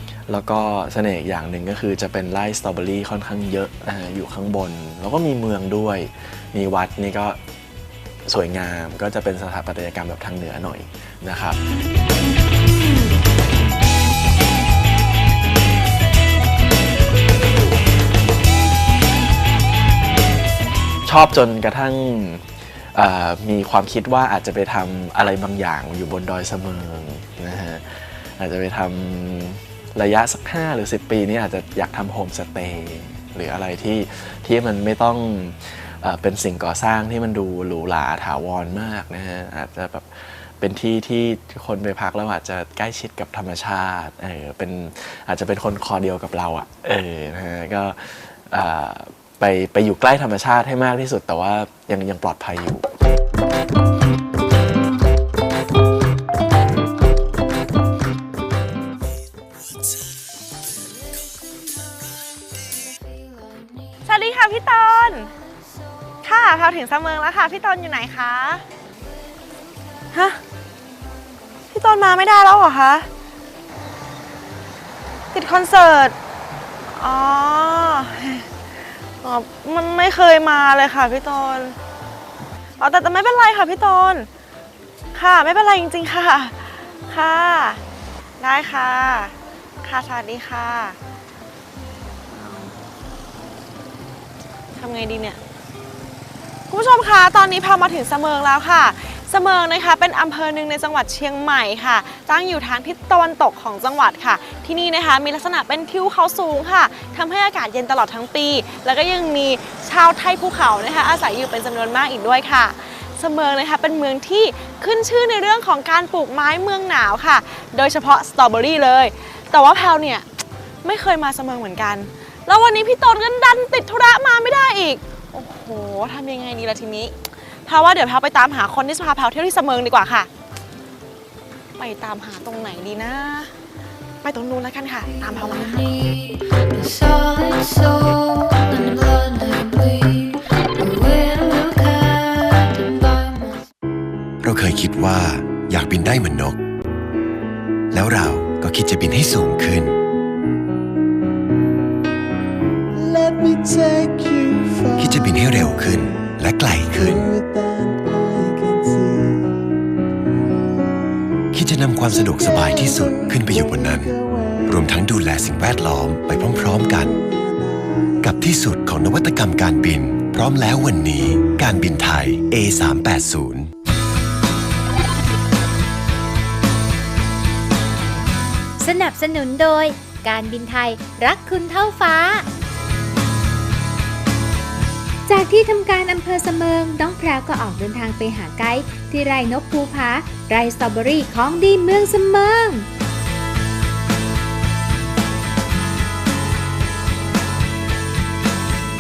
แล้วก็เสน่ห์อย่างหนึ่งก็คือจะเป็นไร่สตรอเบอรี่ค่อนข้างเยอะนะฮะอยู่ข้างบน แล้วก็มีเมืองด้วย มีวัดนี่ก็สวยงามก็จะเป็นสถาปัตยกรรมแบบทางเหนือหน่อยนะครับ ชอบจนกระทั่งมีความคิดว่าอาจจะไปทำอะไรบางอย่างอยู่บนดอยเสมิงนะฮะอาจจะไปทำระยะสัก 5 หรือ 10 ปีนี้อาจจะอยากทำโฮมสเตย์หรืออะไรที่ที่มันไม่ต้องเอเป็นสิ่งก่อสร้างที่มันดูหรูหราถาวรมากนะฮะอาจจะแบบเป็นที่ที่คนไปพักแล้วอาจจะใกล้ชิดกับธรรมชาติเออเป็นอาจจะเป็นคนคอเดียวกับเราอะ่ะเออนะฮะก็อ่า ไปไปอยู่ใกล้ธรรมชาติให้มากที่สุด แต่ว่ายังยังปลอดภัยอยู่ สวัสดีค่ะพี่ตนค่ะแพลวถึงเสมิงแล้วค่ะ พี่ตนอยู่ไหนคะฮะพี่ตนมาไม่ได้แล้วเหรอคะติดคอนเสิร์ตอ๋อ อ๋อ มันไม่เคยมาเลยค่ะพี่ตนอ๋อแต่แต่ไม่เป็นไรค่ะพี่ตนค่ะ ไม่เป็นไรจริง ๆ ค่ะ ค่ะ ได้ค่ะ ค่ะสวัสดีค่ะทำไงดีเนี่ย คุณผู้ชมคะ ตอนนี้พามาถึงเสมิงแล้วค่ะ เสมิงนะคะเป็นอำเภอหนึ่งในจังหวัดเชียงใหม่ค่ะตั้งอยู่ทางทิศตะวันตกของจังหวัดค่ะ ที่นี่นะคะมีลักษณะเป็นทิวเขาสูงค่ะทำให้อากาศเย็นตลอดทั้งปี แล้วก็ยังมีชาวไทยภูเขานะคะ อาศัยอยู่เป็นจำนวนมากอีกด้วยค่ะเสมิงนะคะเป็นเมืองที่ขึ้นชื่อในเรื่องของการปลูกไม้เมืองหนาวค่ะ โดยเฉพาะสตรอเบอรี่เลย แต่ว่าแพลวเนี่ยไม่เคยมาเสมิงเหมือนกัน แล้ววันนี้พี่ตนก็ดันติดธุระมาไม่ได้อีก โอ้โหทำยังไงดีล่ะทีนี้ แพรว่าเดี๋ยวแพรไปตามหาคนที่จะพาแพรเที่ยวที่เสมิงดีกว่าค่ะ ไปตามหาตรงไหนดีนะ ไปตรงนู้นแล้วกันค่ะ ตามแพรมาค่ะ The solid soul and the blood that bleed. The wind will cut by my เราเคยคิดว่าอยากบินได้เหมือนนก แล้วเราก็คิดจะบินให้สูงขึ้น Let me take you คิดจะบินให้เร็วขึ้น และไกลขึ้น คิดจะนำความสะดวกสบายที่สุดขึ้นไปอยู่บนนั้น รวมทั้งดูแลสิ่งแวดล้อมไปพร้อมๆกัน กับที่สุดของนวัตกรรมการบิน พร้อมแล้ววันนี้การบินไทย A380 สนับสนุนโดย การบินไทยรักคุณเท่าฟ้า จากที่ทำการอำเภอเสมิงน้องแพรวก็ออกเดินทางไปหาไกด์ที่ไร่นกภูผาไร่สตรอเบอรี่ของดีเมืองเสมิง